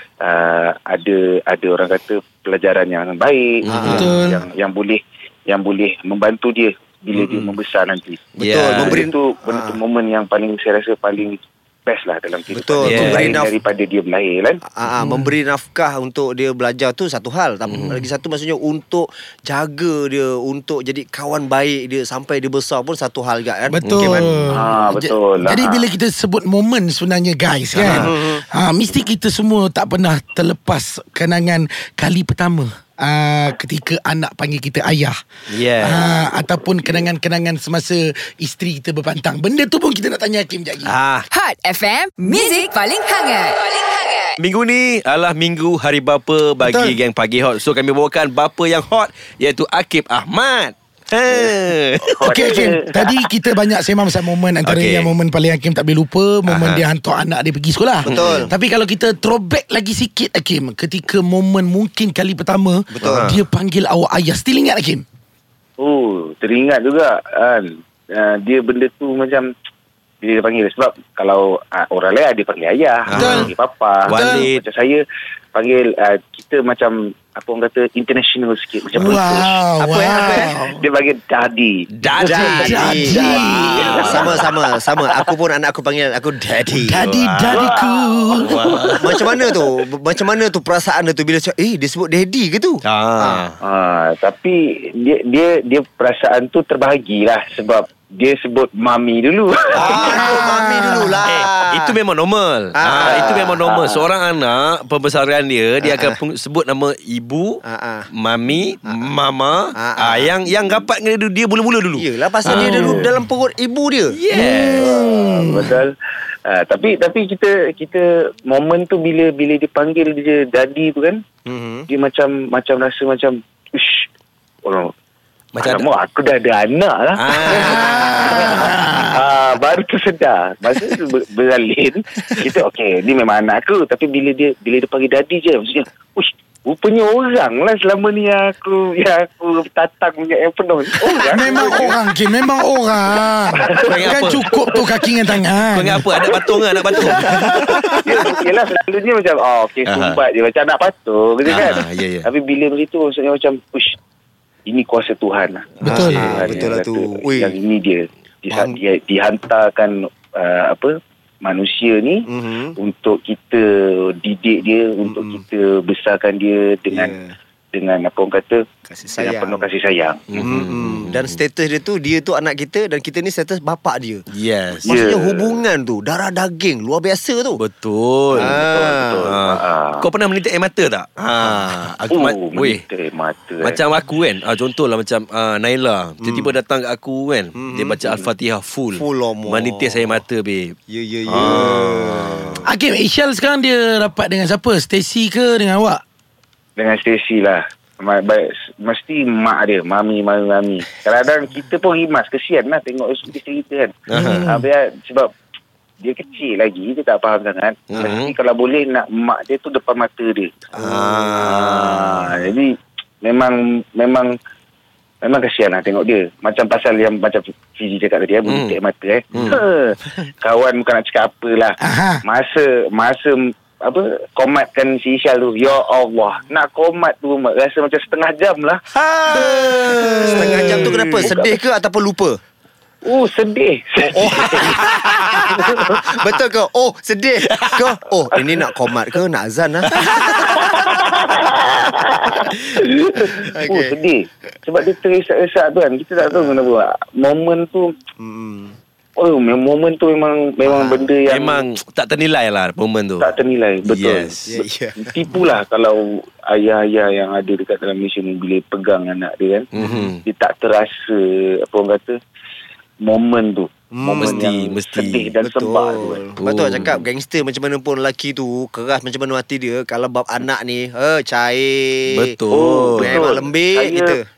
uh, ada ada orang kata pelajaran yang baik Ah, yang, yang yang boleh yang boleh membantu dia bila dia membesar nanti. Betul, Yeah. memberi- itu tu momen yang paling saya rasa paling best lah dalam kehidupan. Betul, dia. Lain naf- daripada dia berlahir kan. Ah, ah, memberi nafkah untuk dia belajar tu satu hal tapi lagi satu maksudnya untuk jaga dia untuk jadi kawan baik dia sampai dia besar pun satu hal juga kan Betul. Okey, Man? Ah, betul. Ja- Jadi bila kita sebut momen sebenarnya guys kan. ha, mesti kita semua tak pernah terlepas kenangan kali pertama. Uh, ketika anak panggil kita ayah Yeah. Ah, Ataupun kenangan-kenangan semasa Isteri kita berpantang Benda tu pun kita nak tanya Hakim sekejap lagi Ah, Hot FM, Music paling hangat. Paling hangat. Minggu ni adalah minggu hari bapa bagi Betul. geng pagi hot. So kami bawakan bapa yang hot iaitu Akib Ahmad. Ha. Okey Hakim Tadi kita banyak sembang pasal momen Antara Okey. yang momen paling Hakim tak boleh lupa Momen Aha. dia hantar anak dia pergi sekolah Betul. Tapi kalau kita throwback lagi sikit Hakim Ketika momen mungkin kali pertama Betul. Dia panggil awak ayah Still ingat Hakim? Oh, teringat juga kan. Uh, dia benda tu macam dia panggil sebab kalau uh, orang lain dia panggil ayah, Betul. panggil papa. Walid. Macam saya panggil uh, kita macam apa orang kata international sikit macam Wow, British. Apa, wow. apa? Dia panggil daddy. Daddy. Daddy. Daddy. Sama sama sama. Aku pun anak aku panggil aku daddy. Daddy, daddyku Macam mana tu? Macam mana tu perasaan dia tu bila cakap, eh dia sebut daddy ke tu? Ah. Ah, tapi dia dia dia perasaan tu terbahagilah sebab dia sebut mami dulu. Ah, mami dululah. Eh, itu memang normal. Ah. Ah, itu memang normal. Seorang anak pembesaran dia dia akan peng- sebut nama ibu, Ah, ah. mami, mama, Ah, ah. ah, yang yang rapat dengan dia, dia mula-mula dulu. Yelah pasal dia dulu dalam perut ibu dia. Yes. Ah, betul. Ah, tapi tapi kita kita momen tu bila bila dia panggil dia daddy tu kan, Mhm. dia macam macam rasa macam ish. Oh, Macam macam aku dah ada anak lah. Ah. ah, baru tersedar. Masa tu ber- beralin, kita okey, ni memang anak aku. Tapi bila dia bila dia panggil daddy je, maksudnya, ush, rupanya orang lah selama ni yang aku yang aku tatang punya yang penuh. Orang. Memang orang Kim Memang orang Kan apa? cukup tu kaki dengan tangan Kau ingat apa? Anak patung ke anak patung? Ya, yelah selalunya macam oh, okay, Aha. sumbat je macam nak patung gitu kan. Ah, ya, ya. Tapi bila begitu maksudnya macam ush ini kuasa Tuhan lah. Betul. Ah, Tuhan betul lah tu. Ui. Yang ini dia, dia, dia dihantarkan uh, apa manusia ni Mhm. untuk kita didik dia, untuk kita besarkan dia dengan Ya. Dengan apa orang kata Kasih dengan sayang. penuh kasih sayang. Hmm. Dan status dia tu Dia tu anak kita Dan kita ni status bapak dia Yes. Maksudnya Ya. hubungan tu Darah daging Luar biasa tu Betul. Ah. Betul, betul. Ah. Ah. Kau pernah menitik air mata tak? Ha, aku Oh, ma- menitik mata. eh. Macam aku kan ah, Contohlah macam ah, Naila Tiba-tiba datang kat aku kan Dia baca Al-Fatihah full Full, Omar. Menitis air mata babe Ya ya ya. Hakim Isyal sekarang dia rapat dengan siapa Stacy ke dengan awak Dengan Stacy lah. Mesti mak dia Mami, mami, mami. Kadang-kadang kita pun rimas Kesian lah tengok dia cerita kan. Ha, biar, Sebab Dia kecil lagi Dia tak faham sangat. Mhm. Mesti kalau boleh Nak mak dia tu depan mata dia. Ah. ha, Jadi Memang Memang Memang kesian lah tengok dia. Macam pasal yang Macam Fizi cakap tadi Hmm. Bunuh mata eh. Kawan bukan nak cakap apa lah Aha. Masa Masa apa komatkan si Isyal tu. Ya Allah nak komat tu rasa macam setengah jam lah. Setengah jam tu kenapa? Bukan. Sedih ke ataupun lupa? Oh sedih. Oh. Betul ke? Oh sedih ke? Oh ini nak komat ke? Nak azan lah. Oh sedih. Sebab dia terisak-isak tu kan. Kita tak tahu kenapa. Momen tu hmm. Oh momen tu memang memang benda yang Memang tak ternilai lah Momen tu tak ternilai betul Yes. Ya ya tipulah kalau ayah-ayah yang ada dekat dalam Malaysia ni bila pegang anak dia kan Mhm. dia tak terasa apa orang kata momen tu momen Mesti, yang mesti. sedih dan sembah tu kan. Sebab tu cakap gangster macam mana pun lelaki tu keras macam mana hati dia kalau bab anak ni eh cair. Betul. Oh, Memang lembik Saya- kita.